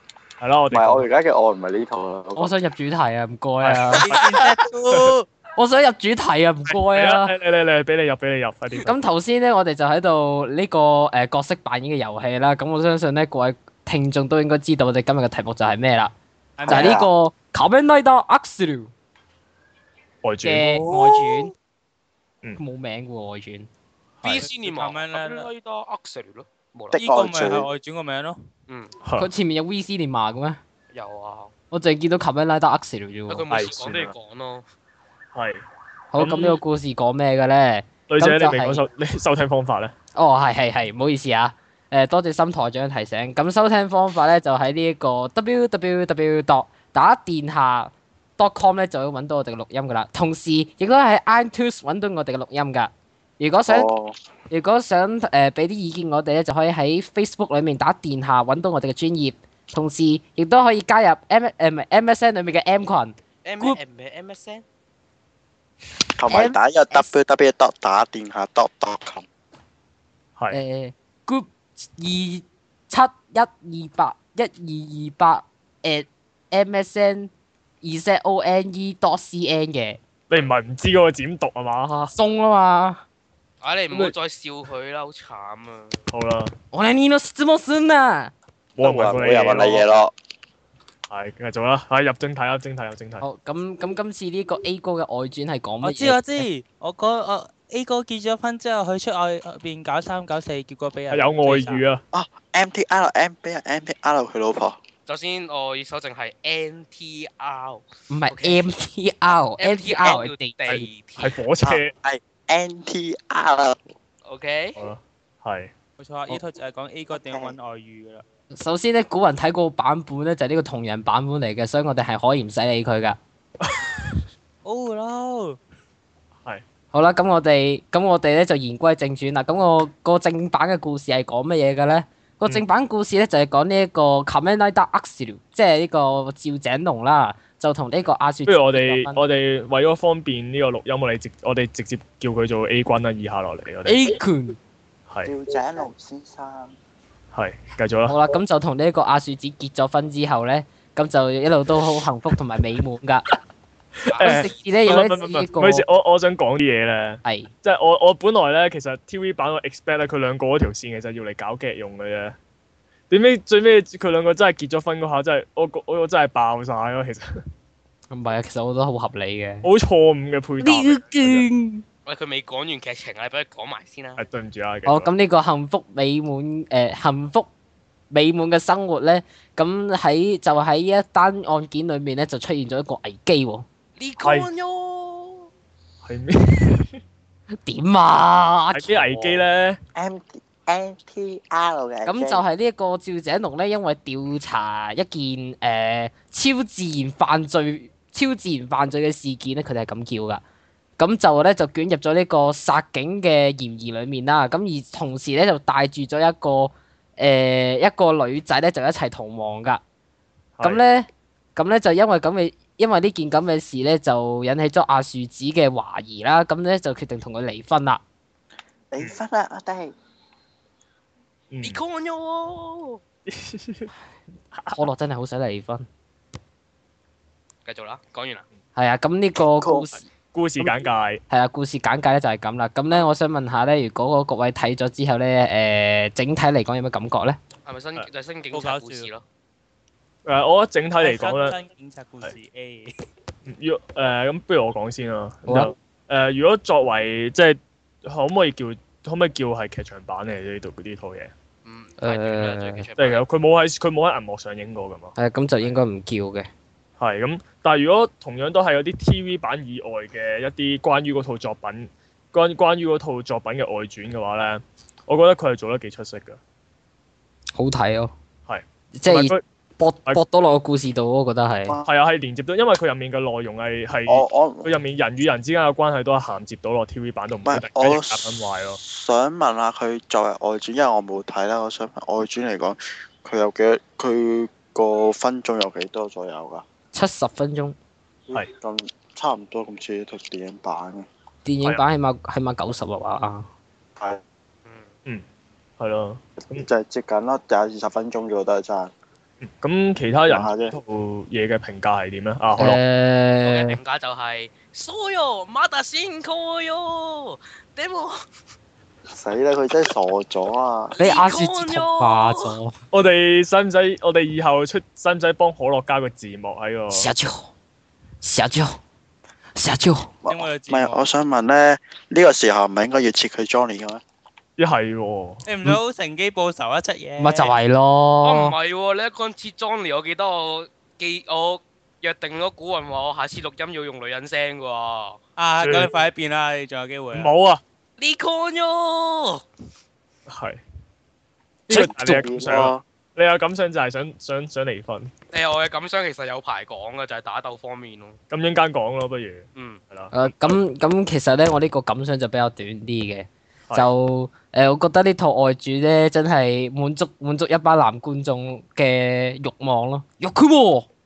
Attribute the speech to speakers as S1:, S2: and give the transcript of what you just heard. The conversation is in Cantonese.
S1: 係啊啦，我
S2: 唔係我
S1: 哋
S2: 而家嘅愛唔係呢套啦。
S3: 我想入主題啊，唔 該啊。
S4: Tattoo
S3: 我想入主題啊，唔該
S1: 係
S3: 啊
S1: 啦。你你你俾你入，俾你入，快啲。
S3: 咁頭先咧，我哋就喺度呢個誒、呃角色扮演嘅遊戲啦。咁我相信咧，各位聽眾都應該知道我哋今日嘅題目就係咩啦，就係呢、個 c a b e n d i d a x l
S1: 外
S3: 嘅
S1: 傳
S3: 外傳，
S1: 嗯
S3: 冇名嘅喎外傳。
S5: B C 年
S4: 咁樣啦
S5: 呢多 Axel 咯，冇啦
S2: 的。
S4: 呢個咪係外轉個名咯。
S5: 嗯，
S3: 佢前面有 VC 連埋嘅咩？
S5: 有啊，
S3: 我淨係見到 c a b e n d i d a x l 啫
S5: 佢
S3: 喎。
S5: 每次講都要講咯。
S1: 係
S3: 好，咁呢個故事講咩嘅咧？
S1: 女
S3: 咁
S1: 姐，
S3: 就
S1: 你明
S3: 係
S1: 我收 你收聽方法咧？
S3: 哦，係係係，唔好意思啊。誒、多謝森台長提醒。咁收聽方法咧，就喺呢一個 www dot 打電下 dot com 咧，就會揾到我哋嘅錄音噶啦。同時，亦都喺 iTunes 揾到我哋嘅錄音噶。如果想、
S2: 哦，
S3: 如果想誒俾啲意見我哋咧，就可以喺 Facebook 裏面打電下揾到我哋嘅專業。同時，亦都可以加入 M 誒唔係 MSN 裏面嘅 M 群。
S5: M
S3: Good
S5: M M S N
S2: 同埋打一個 www dot 打電下 dot dot com。
S3: 誒、
S1: 係
S3: group 二七一二八一二二八 at msn 二 set o n e dot c n 嘅
S1: 你唔係唔知嗰個點讀啊嘛？
S3: 鬆啊嘛。
S5: 唉，你唔好再笑佢啦，好慘啊！
S1: 好啦，
S3: 我哋呢度質問啊すんな。
S1: 冇人
S2: 冇
S1: 問
S2: 人
S1: 過你
S2: 冇人問你嘢。咯。
S1: 係繼續啦，係入正題，入正題，入正題。
S3: 好，咁咁今次呢個 A 哥嘅外傳係講乜嘢？
S4: 我知啊我知，我嗰我 A 哥結咗婚之後，佢出外邊搞三搞四，結果俾人
S1: 有外
S4: 啊！
S1: 遇啊！
S2: MTR M 俾人 MTR 佢老婆。
S5: 首先我要修正係 N T R
S3: 唔
S5: OK
S3: 係 MTR MTR
S5: 係
S3: 係地地
S5: 地鐵
S1: 係火
S3: 啊
S1: 車，
S2: NTR
S5: OK。
S1: 好啦，係
S4: 冇錯啊，呢套就係講 A 哥點樣揾外遇㗎啦。
S3: 首先咧，古人睇過版本咧就係呢個同人版本嚟嘅，所以我哋係可以唔使理佢噶。
S4: Oh no！
S3: 好啦，咁我哋咁我哋咧就言歸正傳啦。咁我個正版嘅故事係講乜嘢嘅咧？個正版故事咧就係講呢一個 Kamen Rider Axel，即係呢個趙井龍啦，就同呢個阿雪。
S1: 不如我哋我哋為咗方便呢個錄音，我哋直我哋直接叫佢做 A 君啦，以下落嚟我哋
S3: A 君
S1: 係
S2: 趙井龍先生。
S1: 係繼續啦。
S3: 好啦，咁就同呢一個阿雪子結咗婚之後咧，咁就一路都好幸福同埋美滿噶。咁
S1: 誒
S3: 直至咧有
S1: 唔
S3: 一
S1: 係唔係唔係
S3: 呢
S1: 唔
S3: 個
S1: 好意思，我我想講啲嘢咧，
S3: 係
S1: 即係我我本來咧其實 TV 版我 expect 咧佢兩個嗰條線其實要嚟搞劇用嘅啫。點解最尾佢兩個真係結咗婚嗰下真係我我我真係爆晒咯，其實
S3: 唔係啊？其實我覺得好合理嘅。
S1: 好錯誤嘅配搭啊嚟嘅。其實
S5: 喂，佢未講完劇情啊，你俾佢講埋先啦。
S1: 係對唔住啊，繼續啦
S3: 好，哦咁呢個幸福美滿誒、呃幸福美滿嘅生活咧，咁喺就喺呢一單案件裏面咧，就出現咗一個危機喎。
S5: 呢個喲，
S1: 係 咩
S3: 點啊？阿
S1: 係啲哦危機咧？
S2: M M T R 嘅
S3: 咁就係呢一個趙井龍咧，因為調查一件誒、呃超自然犯罪、超自然犯罪嘅事件咧，佢哋係咁叫噶。咁就咧就捲入咗呢個殺警嘅嫌疑裡面啦。咁而同時咧就帶住咗一個誒、呃一個女仔咧就一齊逃亡噶。
S1: 係
S3: 哦咁咧，咁咧就因為咁嘅，因為呢件咁嘅事咧，就引起咗阿樹子嘅懷疑啦。咁咧就決定同佢離婚啦。
S2: 離婚啦，我哋
S1: 嗯
S5: 呢個喲，
S3: 可樂真係好想離婚。
S5: 繼續啦，講完啦。
S3: 係啊，咁呢 個故事
S1: 故事簡介
S3: 係啊，故事簡介咧就係咁啦。咁咧，我想問下咧，如果各位睇咗之後咧，誒、整體嚟講有咩感覺咧？
S5: 係咪新
S1: 誒
S5: 就係新警
S4: 好搞
S5: 察
S4: 笑
S5: 故事咯？
S1: 誒，我覺得整體嚟講咧。嗯
S4: 新警察故事 A，
S1: 要誒咁，不如我講先啦。
S3: 好啊
S1: 誒、如果作為即係可唔可以叫可唔可以叫係劇場版嚟呢度嗰啲套嘢？
S5: 嗯，太短啦，最劇
S1: 即
S5: 情。
S1: 係佢冇喺佢冇喺銀幕上映過噶嘛。
S3: 係啊咁就應該唔叫嘅。
S1: 係咁，但係如果同樣都係有啲 TV 版以外嘅一啲關於嗰套作品，關關於嗰套作品嘅外傳嘅話咧，我覺得佢係做得幾出色㗎。
S3: 好睇咯。
S1: 係。
S3: 即
S1: 同埋
S3: 係
S1: 佢
S3: 博
S1: 係
S3: 博多落個故事度，我覺得係。
S1: 係啊，係連接到，因為佢入面嘅內容係
S2: 我
S1: 係
S2: 我
S1: 佢入面人與人之間嘅關係都係銜接到落 TV 版度，唔
S2: 唔
S1: 會
S2: 係
S1: 突然間
S2: 我
S1: 夾緊壞咯。
S2: 想問下佢作為外傳，因為我冇睇啦，我想問外傳嚟講，佢有幾佢個分鐘有幾多左右㗎？
S3: 七十分鐘，
S1: 係
S2: 咁差唔多咁似一套電影版嘅。
S3: 電影版起碼起碼九十啊話
S2: 係，
S5: 嗯
S1: 係咯。
S2: 咁就係接近啦，有二十分鐘嘅，我覺得真係。
S1: 咁其他人
S2: 下啫
S1: 套嘢嘅評價係點咧？啊，
S3: 啊。
S1: 可樂
S5: 我嘅
S3: 誒
S5: 評價就係 so yo mother sin call yo
S3: 哦
S5: demo
S2: 死啦！佢真係傻咗啊！
S3: 你阿雪子同化咗。
S1: 我哋使唔使？我哋以後出使唔使幫可樂加個字幕喺個？
S3: 社長，社長，社長，
S2: 唔
S4: 因為有字幕
S2: 係，我想問咧，呢個時候唔係應該要切佢 Johnny 嘅咩？
S1: 一係喎，
S4: 你唔好乘機報仇一出嘢。
S3: 咪就係
S5: 哦，唔
S3: 咯，
S5: 係喎，你一講切 Johnny，我記得我記我約定咗古雲話我下次錄音要用女人聲嘅喎。
S4: 啊！咁你快啲變啦，你仲有機會啊。
S1: 冇啊，
S5: 呢個喲，
S1: 係。
S3: 即係
S1: 呢個但係你嘅
S2: 仲
S1: 感想，啊你嘅感想就係想想想離婚，
S5: 誒我嘅感想其實有排講嘅，就係打鬥方面咯。
S1: 咁陣間講咯，不如
S5: 嗯，
S1: 係啦。
S3: 誒咁咁其實咧，我呢個感想就比較短啲嘅，
S1: 係
S3: 就誒、我覺得呢套外傳咧，真係滿足滿足一班男觀眾嘅慾望咯，欲佢喎，